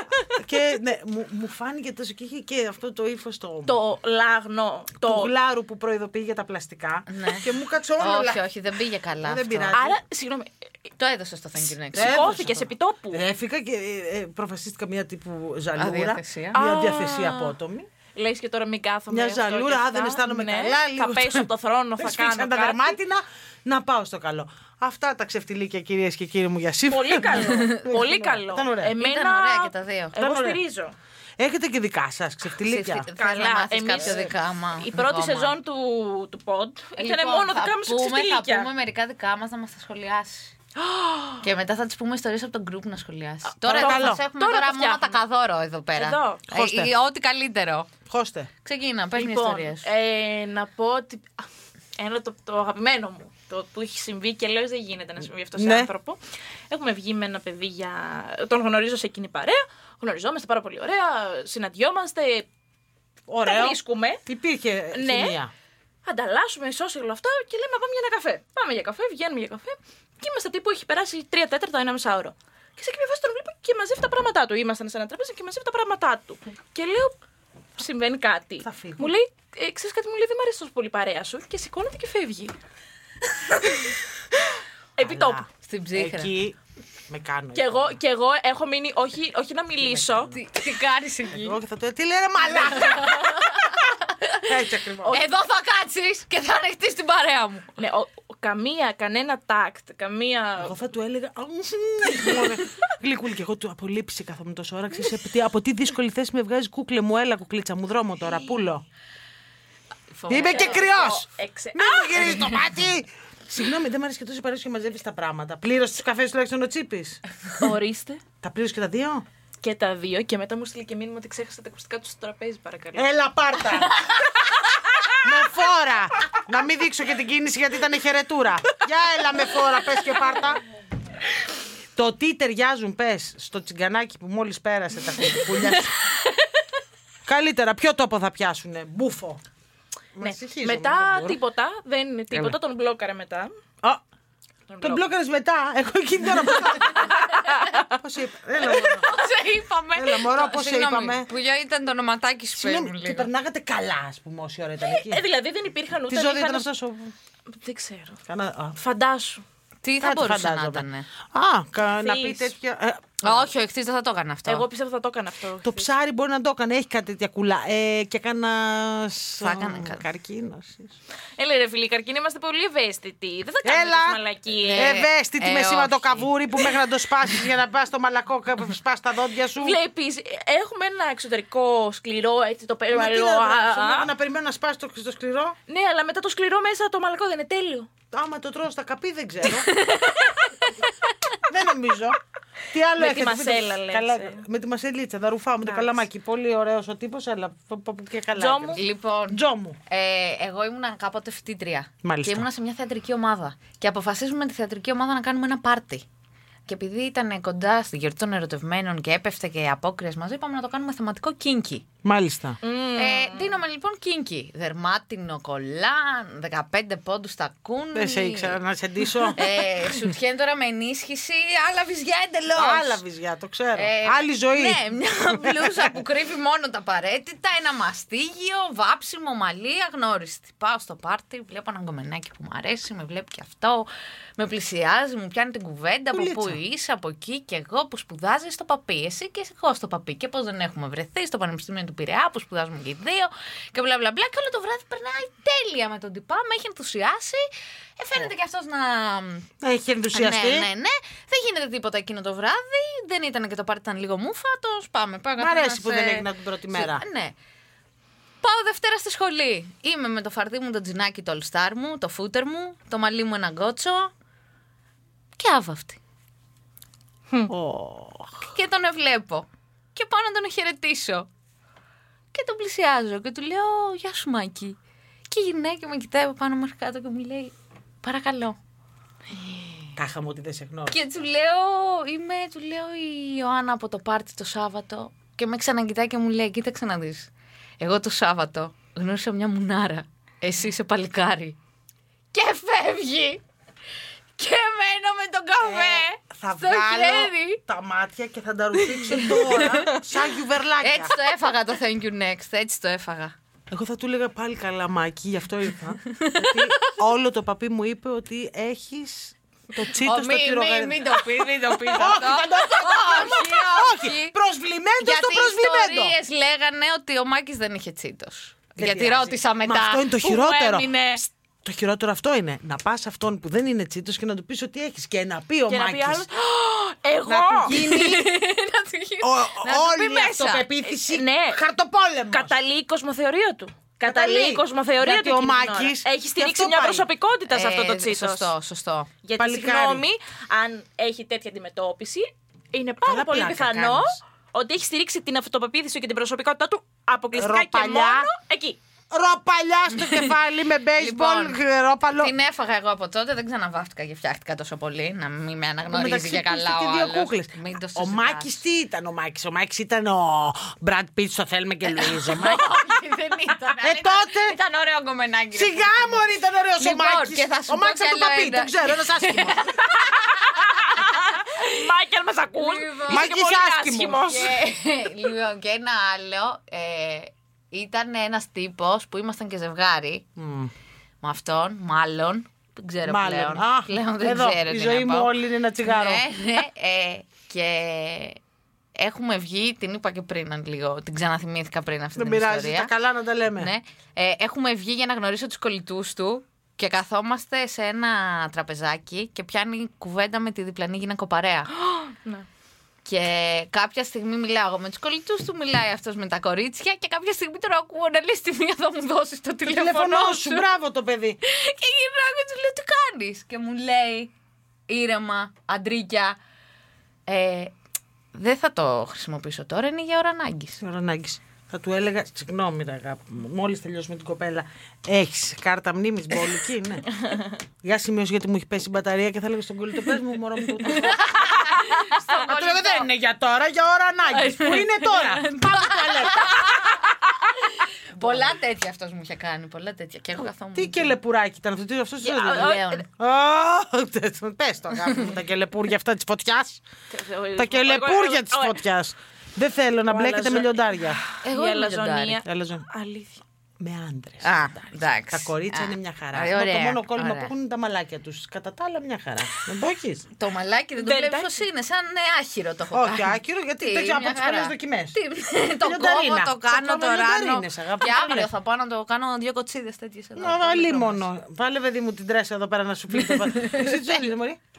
και ναι, μου, μου φάνηκε τόσο και είχε και αυτό το ύφο το. Το λάγνο. του Το. γλάρου που προειδοποιεί για τα πλαστικά. Ναι. Και μου κάτσε όλα. όχι, όχι, δεν πήγε καλά. Α, δεν αυτό. πειράζει. Άρα, συγγνώμη, Το έδωσε στο Thank you next. Ε, σηκώθηκε έδωσε επί το. τόπου. Έφυγα και ε, ε, προφασίστηκα μια τύπου ζαλούρα. Αδιαθεσία. Μια Α. διαθεσία απότομη. Λες και τώρα μην κάθομαι. Μια αυτό και ζαλούρα, α, αυτά. δεν αισθάνομαι Ναι. καλά. Λίγο Θα πέσω από το θρόνο, θα Σφίξαν κάνω. τα κάτι. δερμάτινα, να πάω στο καλό. Αυτά τα ξεφτιλίκια, κυρίε και κύριοι μου, για σήμερα. Πολύ καλό. Πολύ καλό. Ήταν ωραία. Εμένα... Ήταν ωραία και τα δύο. Ήταν Εγώ ωραία. στηρίζω. Έχετε και δικά σα ξεφτιλίκια. Ψηφι- Θέλω να Καλά, μάθεις εμείς κάποια δικά μας. η πρώτη Ακόμα. σεζόν του, του pod Ε, Λοιπόν, ήταν μόνο θα δικά μου πούμε- Θα πούμε ξεφτυλίκια. μερικά δικά μα να μα τα σχολιάσει. και μετά θα τη πούμε ιστορίε από τον group να σχολιάσει. Τώρα εδώ παρακαλώ. θα σε έχουμε Τώρα τώρα, τα μόνο τα φτιάχνουμε. καδόρο εδώ πέρα. Εδώ. Ε, Χώστε. ή ό,τι καλύτερο. Χώστε. Ξεκίνα, πες μια Λοιπόν, ιστορία σου. ε, να πω ότι α, ένα το, το αγαπημένο μου, το που έχει συμβεί και λέω δεν γίνεται να συμβεί αυτό σε Ναι. άνθρωπο. Έχουμε βγει με ένα παιδί για... Τον γνωρίζω σε εκείνη παρέα, γνωριζόμαστε πάρα πολύ ωραία, συναντιόμαστε, τα Ωραίο. βρίσκουμε. Υπήρχε Ναι. χημεία. ανταλλάσσουμε social αυτά και λέμε να πάμε για ένα καφέ. Πάμε για καφέ, βγαίνουμε για καφέ και είμαστε τύπου έχει περάσει 3 τέταρτα, ένα μισάωρο. Και σε κάποια φάση τον βλέπω και μαζεύει τα πράγματά του. Ήμασταν σε ένα τραπέζι και μαζεύει τα πράγματά του. Και λέω, συμβαίνει κάτι. Θα φύγω. Μου λέει, ε, ξέρεις κάτι, μου λέει, δεν μου αρέσει τόσο πολύ η παρέα σου. Και σηκώνεται και φεύγει. Επί τόπου. Στην ψύχρα. Εκεί με κάνω. Και εγώ, και εγώ έχω μείνει, όχι, όχι να μιλήσω. Τι, τι κάνεις εκεί. Εγώ και θα το λέω, Τι λένε μαλάκα. Έτσι ακριβώ. Εδώ θα κάτσεις και θα ανοιχτείς την παρέα μου. Ναι, ο- ο- καμία, κανένα τάκτ, καμία. Εγώ θα του έλεγα. «Αμ, μωρέ». Γλυκούλη, και εγώ του απολύψη καθόμουν τόσο ώρα. Ξέρεις, από τι- από τι δύσκολη θέση με βγάζει κούκλε μου, έλα κουκλίτσα μου, δρόμο τώρα, πούλο. Είμαι και κρυό! Εξε... Μην μου γυρίζει το μάτι! Συγγνώμη, δεν μου αρέσει και τόσο η παρέα σου και μαζεύει τα πράγματα. Πλήρωσε του καφέ τουλάχιστον ο τσίπη. Ορίστε. Τα πλήρωσε και τα δύο. Και τα δύο. Και μετά μου στείλει και μήνυμα ότι ξέχασα τα ακουστικά του στο τραπέζι, παρακαλώ. Έλα, πάρτα! με φόρα! Να μην δείξω και την κίνηση γιατί ήταν χαιρετούρα. Για έλα με φόρα, πε και πάρτα. Το τι ταιριάζουν, πε, στο τσιγκανάκι που μόλι πέρασε τα κουκούλια. Καλύτερα, ποιο τόπο θα πιάσουνε. Μπούφο. Ναι. συγχύζομαι, δεν Μετά μπορώ. τίποτα. Δεν είναι τίποτα. Τον μπλόκαρα μετά. Α, τον μπλοκ. μπλόκαρες μετά. Εγώ εκείνη τώρα πώς θα- Πώς είπα. Έλα, μωρό. Σε είπαμε. Έλα, μωρό, πώς σε Ε, Συγγνώμη, είπαμε. Που για ήταν το ονοματάκι σου, πες μου Συγγνώμη, και λίγο. περνάγατε καλά, α πούμε, όση ώρα ήταν εκεί. Ε, δηλαδή δεν υπήρχαν ούτε. Τι ζώδιο είχαν- ήταν αυτό. Δεν ξέρω. Κανα... Φαντάσου. Τι θα Κάτι μπορούσε να φαντάζομαι. ήταν. Α, κα- να Χθείς. πει τέτοια. ε, Όχι, ο εχθής δεν θα το έκανε αυτό. Εγώ πιστεύω θα το έκανα αυτό. το ψάρι μπορεί να το έκανε, έχει κάτι τέτοια κουλά. Ε, και κανένα. Θα έκανε κάτι. Καρκίνο. Έλα ρε φίλοι, καρκίνοι είμαστε πολύ ευαίσθητοι. Δεν θα κάνουμε Έλα! τις μαλακίες. Ευαίσθητη ε, με σήμα όχι. το καβούρι που μέχρι να το σπάσει για να πα στο μαλακό, κα- σπάς τα δόντια σου. Βλέπεις, ε, έχουμε ένα εξωτερικό σκληρό έτσι το Ε, Μα τι περιβαλλό. να γράψω, να- Να περιμένω να σπάσει το, στο σκληρό. Ναι, αλλά μετά το σκληρό μέσα το μαλακό δεν είναι τέλειο. Άμα το τρώω στα καπί δεν ξέρω. δεν νομίζω. Τι άλλο Με τη έχετε, πείτε μου. μασέλα, λέτε. με τη μασελίτσα, τα ρουφά μου, το καλαμάκι. Πολύ ωραίο ο τύπο, αλλά π- π- και καλά. Τζο έκανε. μου. Λοιπόν, Τζο μου. Ε, εγώ ήμουνα κάποτε φοιτήτρια. Μάλιστα. Και ήμουνα σε μια θεατρική ομάδα. Και αποφασίζουμε με τη θεατρική ομάδα να κάνουμε ένα πάρτι. Και επειδή ήταν κοντά στη γιορτή των ερωτευμένων και έπεφτε και απόκριε μαζί, είπαμε να το κάνουμε θεματικό κίνκι. Μάλιστα. Ε, δίνομαι λοιπόν κίνκι. Δερμάτινο κολάν, 15 πόντου στα κούνη. Δεν σε ήξερα να σε ντύσω. Ε, σουτιέν τώρα με ενίσχυση, άλλα βυζιά εντελώ. Άλλα βυζιά, το ξέρω. Άλλη ζωή. Ναι, μια μπλούζα που κρύβει μόνο τα απαραίτητα, ένα μαστίγιο, βάψιμο, μαλλί, αγνώριστη. Πάω στο πάρτι, βλέπω ένα γκομενάκι που μου αρέσει, με βλέπει και αυτό, με πλησιάζει, μου πιάνει την κουβέντα από πού Πουλίτσα. είσαι, από εκεί και εγώ που σπουδάζει στο παπί. Εσύ και εγώ στο παπί. Και πώ δεν έχουμε βρεθεί στο Πανεπιστήμιο του Πειραιά που σπουδάζουμε και οι δύο και μπλα μπλα μπλα. Και όλο το βράδυ περνάει τέλεια με τον τυπά, με έχει ενθουσιάσει. Ε, φαίνεται Ναι. και αυτό να Έχει ενθουσιαστεί. ναι, ναι, ναι. Δεν γίνεται τίποτα εκείνο το βράδυ. Δεν ήταν και το πάρτι, ήταν λίγο μουφα. Το σπάμε. Πάει ο Μ' αρέσει καθένας, που δεν ε, έγινα την πρώτη σε- μέρα. Ναι. Πάω Δευτέρα στη σχολή. Είμαι με το φαρδί μου, το τζινάκι, το all star μου, το φούτερ μου, το μαλλί μου ένα γκότσο. και άβαυτη. Hm. Και τον ευλέπω. Και πάω να τον χαιρετήσω. Και τον πλησιάζω και του λέω «Γεια σου Μάκη». Και η γυναίκα με κοιτάει από πάνω μέχρι κάτω και μου λέει «Παρακαλώ». Τάχα μου ότι δεν σε γνώρισα. Και του λέω, είμαι, του λέω η Ιωάννα από το πάρτι το Σάββατο. Και με ξανακοιτάει και μου λέει, κοίταξε να δεις. Εγώ το Σάββατο γνώρισα μια μουνάρα. Εσύ είσαι παλικάρι. Και φεύγει. Και μένω με τον καφέ. Ε, Θα στο βγάλω χέρι. τα μάτια και θα τα ρουφήξω τώρα σαν γιουβερλάκια. Έτσι το έφαγα το thank you next. Έτσι το έφαγα. Εγώ θα του έλεγα πάλι καλά, Μάκη, γι' αυτό ήρθα. γιατί όλο το παπί μου είπε ότι έχει το τσίτο Ω, στο μη- μη- τυρογαρίδι. Μην το πει, μην το πει. Όχι, προσβλημένο Γιατί στο οι προσβλημένο. ιστορίες λέγανε ότι ο Μάκης δεν είχε τσίτος. Δεν Γιατί πειράζει. ρώτησα μετά. Μα αυτό είναι το που χειρότερο. έμεινε. Το χειρότερο αυτό είναι να πα αυτόν που δεν είναι τσίτο και να του πει ότι έχει και να πει ο Και να πει Μάκη. άλλο. Εγώ! Να του γίνει Να του γυρίσω. Να του πει όλη η μέσα. αυτοπεποίθηση Ε, ναι. χαρτοπόλεμο. Καταλύει η κοσμοθεωρία του. Καταλύει η κοσμοθεωρία Γιατί του. ο εκείνη την Μάκης ώρα. Έχει γι' στηρίξει αυτό μια πάει. προσωπικότητα σε αυτό το Ε, τσίτο. Σωστό, σωστό. Γιατί Παλικάρι. συγγνώμη, αν έχει τέτοια αντιμετώπιση, είναι πάρα Καλά πολύ πλάκα πιθανό κάνεις. ότι έχει στηρίξει την αυτοπεποίθηση και την προσωπικότητά του αποκλειστικά και Ροπαλιά. μόνο εκεί. Ροπαλιά στο κεφάλι με baseball, Λοιπόν, ροπαλό. Την έφαγα εγώ από τότε, δεν ξαναβάφτηκα και φτιάχτηκα τόσο πολύ. Να μην με αναγνωρίζει Μεταξύ και του καλά είστε ο και δύο άλλος. κούκλες. Μην το Ο συζητάς. Μάκη τι ήταν ο Μάκη. Ο Μάκη ήταν ο Μπραντ Πιτ στο Θέλουμε Ε, και Λουίζα. Μάκη. Όχι, δεν ήταν. Ε, τότε. Ήταν ωραίο κομμενάκι. ρε Σιγά παιδί μου. μωρή ήταν ωραίο ο Λοιπόν, Μάκη. και θα σου Ο πω Μάκη κι από τον άλλο Παπί. ένα. Τον ξέρω, ένα άσχημο. Μάκη, αν μα ακούν. Λοιπόν. Μάκη, είσαι άσχημο. Και- Λοιπόν, και ένα άλλο. ε, Ήταν ένα τύπο που ήμασταν και ζευγάρι με αυτόν, μάλλον. Δεν ξέρω Μάλλον. πλέον. Α, πλέον δεν εδώ, ξέρω η τι ζωή να μου πω. όλη είναι ένα τσιγάρο. Ναι, ναι, ε, και έχουμε βγει, την είπα και πριν λίγο, την ξαναθυμήθηκα πριν αυτή Δεν την πειράζει, ιστορία. τα καλά να τα Ναι. λέμε. Ε, έχουμε βγει για να γνωρίσω τους κολλητούς του και καθόμαστε σε ένα τραπεζάκι και πιάνει κουβέντα με τη διπλανή γυναικοπαρέα. ναι. Και κάποια στιγμή μιλάω εγώ με του κολλητού του, μιλάει αυτό με τα κορίτσια και κάποια στιγμή τον ακούω να λέει στη μία θα μου δώσει το Το τηλέφωνό τηλέφωνό σου, μπράβο το παιδί. και γυρνάω και του λέω τι κάνεις Και μου λέει ήρεμα, αντρίκια. Ε, δεν θα το χρησιμοποιήσω τώρα, είναι για ώρα ανάγκη. Τώρα ανάγκη. Θα του έλεγα, συγγνώμη, ρε αγάπη μου, μόλι τελειώσουμε την κοπέλα. Έχει κάρτα μνήμη μπόλικη, ναι. Για σημειώσει γιατί μου έχει πέσει η μπαταρία και θα έλεγα στον κολλητό πες μου, μωρό μου. που το έχω». Μα του λέγα, δεν είναι για τώρα, για ώρα ανάγκη. Πού είναι τώρα. Ναι, Πάμε τουαλέτα. Πολλά τέτοια αυτό μου είχε κάνει, πολλά τέτοια. Και εγώ καθόμουν. Τι κελεπούράκι ήταν αυτό, τι αυτό σου α, έδινε. α, Λέων. Πε το αγάπη μου, τα κελεπούρια αυτά τη φωτιά. Τα Εγώ- κελεπούρια εγώ- τη φωτιά. Δεν θέλω να μπλέκετε με αλαζο- λιοντάρια. Εγώ Η είμαι λιοντάρι. αλαζονία. Έλαζον. Αλήθεια. Με άντρε. Α, εντάξει. Τα κορίτσια Α, είναι μια χαρά. ωραία, το μόνο κόλλημα ωραία. που έχουν είναι τα μαλάκια του. Κατά τα άλλα, μια χαρά. Δεν το έχει. Το μαλάκι δεν το Δεν βλέπει τα- πώ είναι, σαν ε, άχυρο το έχω Όχι, κάνει. άκυρο, γιατί Τι, τέτοια από μια τις χαρά. παλιές δοκιμές. Τι, Το Λιονταρίνα. κόβω, το Θα κάνω, το τρώμε ράνω. λιονταρίνες, αγάπη, Και τα αύριο λέμε. θα πάω να το κάνω δύο κοτσίδε τέτοιε εδώ. Να βάλει μόνο. Βάλε, παιδί μου, την τρέσα εδώ πέρα να σου πει το πα- Εσύ τι ζωή, Μωρή.